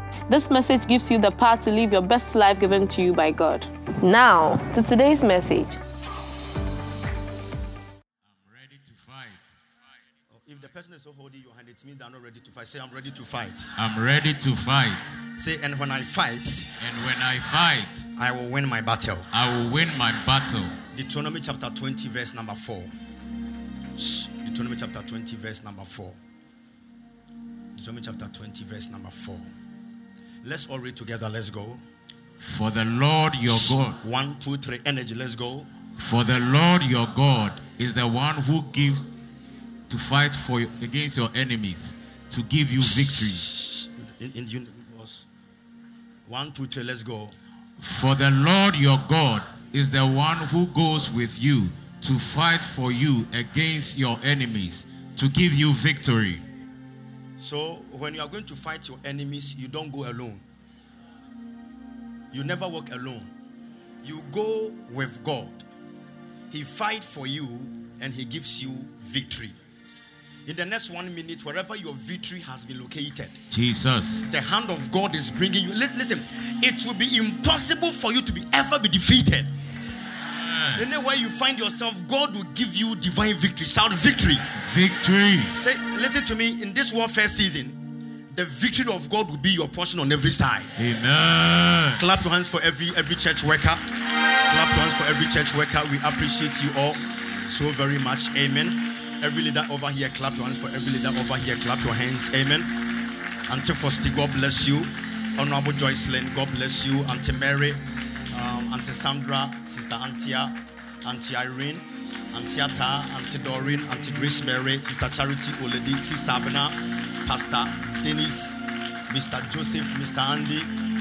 This message gives you the power to live your best life given to you by God. Now, to today's message. I'm ready to fight. Oh, If the person is so holding your hand, it means they're not ready to fight. Say, I'm ready to fight. I'm ready to fight, Say, and when I fight, and when I fight, I will win my battle. I will win my battle. Deuteronomy chapter 20, verse number 4. Shh. Deuteronomy chapter 20, verse number 4. Deuteronomy chapter 20, verse number 4. Let's all read together. Let's go. For the Lord your God, One, two, three. Energy. Let's go. for the Lord your God is the one who gives to fight for against your enemies, to give you victory. In, in, universe. One, two, three. Let's go. For the Lord your God is the one who goes with you to fight for you against your enemies, to give you victory. So when you are going to fight your enemies, you don't go alone. You never walk alone. You go with God. He fights for you and he gives you victory. In the next one minute, wherever your victory has been located, Jesus. the hand of God is bringing you. Listen, listen it will be impossible for you to be ever be defeated. Anywhere you find yourself, God will give you divine victory. Sound victory. Victory. Say, listen to me. In this warfare season, the victory of God will be your portion on every side. Amen. Clap your hands for every every church worker. Clap your hands for every church worker. We appreciate you all so very much. Amen. Every leader over here, clap your hands for every leader over here. Clap your hands. Amen. Auntie Fosti, God bless you. Honorable Joyce Lynn, God bless you. Auntie Mary, um, Auntie Sandra, Sister Antia, Auntie Irene, Auntie Ata, Auntie Doreen, Auntie Grace Mary, Sister Charity Oledi, Sister Abena, Pastor Dennis, Mr. Joseph, Mr. Andy,